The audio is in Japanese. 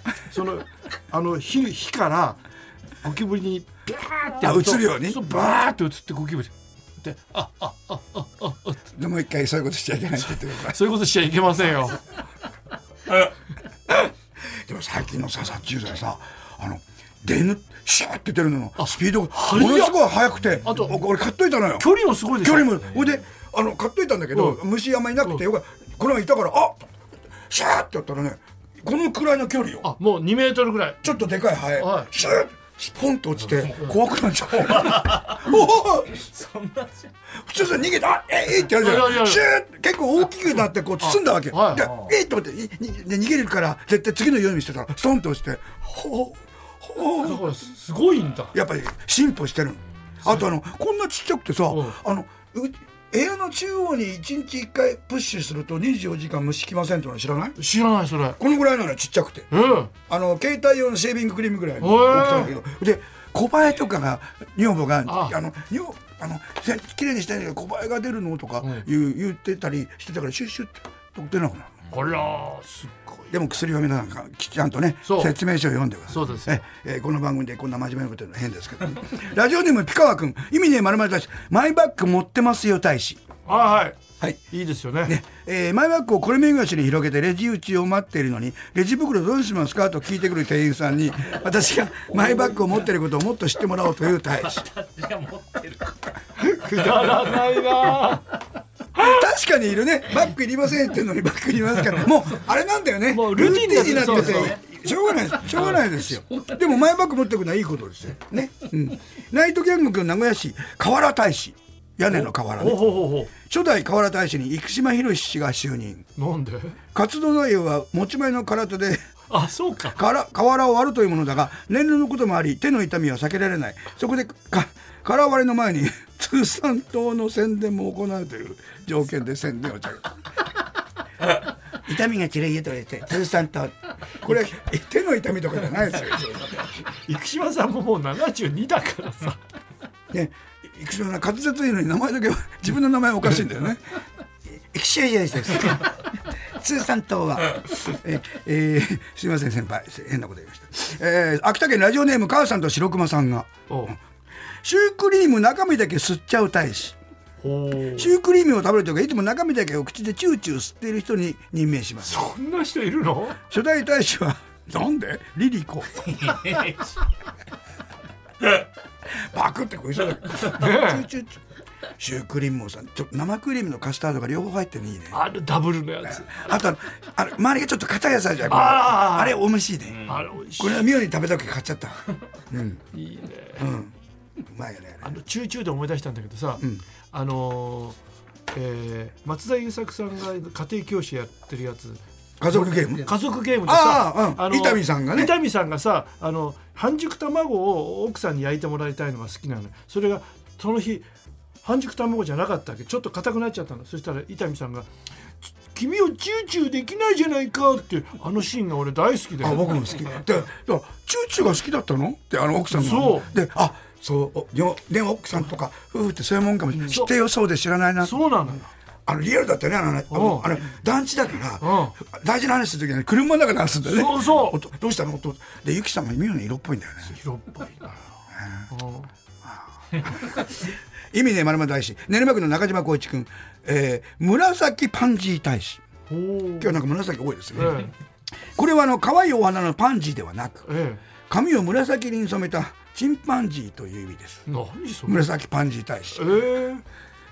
そのあの火火からゴキブリにビャーってやとあ映るようにそうバーって映ってゴキブリってああああああでもう一回そういうことしちゃいけないって言ってくださいそういうことしちゃいけませんよでも最近のさ殺虫剤さあの出ぬシューって出るののスピードがものすごい速くてあと俺買っといたのよ距離もすごいです距よ離もほいであの買っといたんだけど、う虫あんまいなくてよかったこの前いたからあシャーってやったらねこのくらいの距離をあもう2メートルぐらいちょっとでかいハエ、はいシューッスポンと落ちて怖くなっちゃ うおおそんなじゃ普通さ逃げたあえいえいってやるじいやいやいゃやんシューッ結構大きくなってこう包んだわけではいえいって思っていにで逃げるから絶対次のようにしてたらストンと落ちてほうほうだからすすごいんだやっぱり進歩してるのあとあのこんなちっちゃくてさ、うんあのう部屋の中央に1日1回プッシュすると24時間虫きませんっての知らない知らないそれこのぐらいなのよちっちゃくてうんあの携帯用のシェービングクリームぐらいのへー大きさだけどで小バエとかが女房がああの女あのせ綺麗にしたいんだけど小バエが出るのとかうん言う、言ってたりしてたからシュッシュッと出なくなるあらーすっごいでも薬は皆さんがきちゃんとねそう説明書を読んでくださいそうですよええこの番組でこんな真面目なこと言うの変ですけど、ね、ラジオネームピカワ君意味ねえまるまる大使マイバッグ持ってますよ大使あはいはいいいですよねねえーマイバッグをこれ目ぐらしに広げてレジ打ちを待っているのにレジ袋どうしますかと聞いてくる店員さんに私がマイバッグを持っていることをもっと知ってもらおうという大使あ持ってるくだらないなー確かにいるねバッグいりませんって言うのにバッグいりますからもうあれなんだよねもうルーティンになってるルーティそうになっててしょうがないですしょうがないですよでもマイバッグ持ってくのはいいことですよね、うん、ナイトギャング君名古屋市河原大使屋根の瓦ほうねほうほう初代河原大使に生島博氏が就任ほうなんで活動内容は持ち前の空手であそうかから瓦を割るというものだが年齢のこともあり手の痛みは避けられないそこでか瓦割りの前に 通産党の宣伝も行うという条件で宣伝をちゃう痛みがちらいえとれて通産党これえ手の痛みとかじゃないですよ、生島さんももう72だからさね、生島さん滑舌いいのに名前だけは自分の名前おかしいんだよね生島じゃないです通産党は、ええーすいません先輩変なこと言いました、えー秋田県ラジオネーム母さんと白熊さんがおうシュークリーム中身だけ吸っちゃう大使ほうシュークリームを食べるときはいつも中身だけを口でチューチュー吸っている人に任命しますこんな人いるの初代大使はなんでリリコバクって食いそうだけどチューチューチューシュークリームもさちょ生クリームのカスタードが両方入ってるのいいねあるダブルのやつあとあのあれ周りがちょっと硬い野菜じゃんああーれおいしいね、あれ美味しこれは妙に食べたくて買っちゃったいいいねうまいよねああれのチューチューで思い出したんだけどさ、あのーえー松田優作さんが家庭教師やってるやつ家族ゲーム家族ゲームでさああうん伊丹さんがね伊丹さんがさあの半熟卵を奥さんに焼いてもらいたいのが好きなのよそれがその日半熟卵じゃなかったわけちょっと硬くなっちゃったのそしたら伊丹さんがつ「君をチューチューできないじゃないか」ってあのシーンが俺大好きだあよ僕も好きででチューチューが好きだったのってあの奥さんがそうであそうおよで奥さんとか夫婦ってそういうもんかもしれない知ってよそうで知らないなそうなのよあのリアルだったよねあのねあうのんあれ団地だからうん大事な話する時に車の中で話すんだよねそうそうおとどうしたのとでゆきさんも妙に色っぽいんだよね色っぽいなうん意味ねまるまる大使練馬区の中島光一君、えー、紫パンジー大使おー今日なんか紫多いですね、えこれはあの可愛いお花のパンジーではなくええ髪を紫に染めたチンパンジーという意味ですえ何それ紫パンジー大使ええ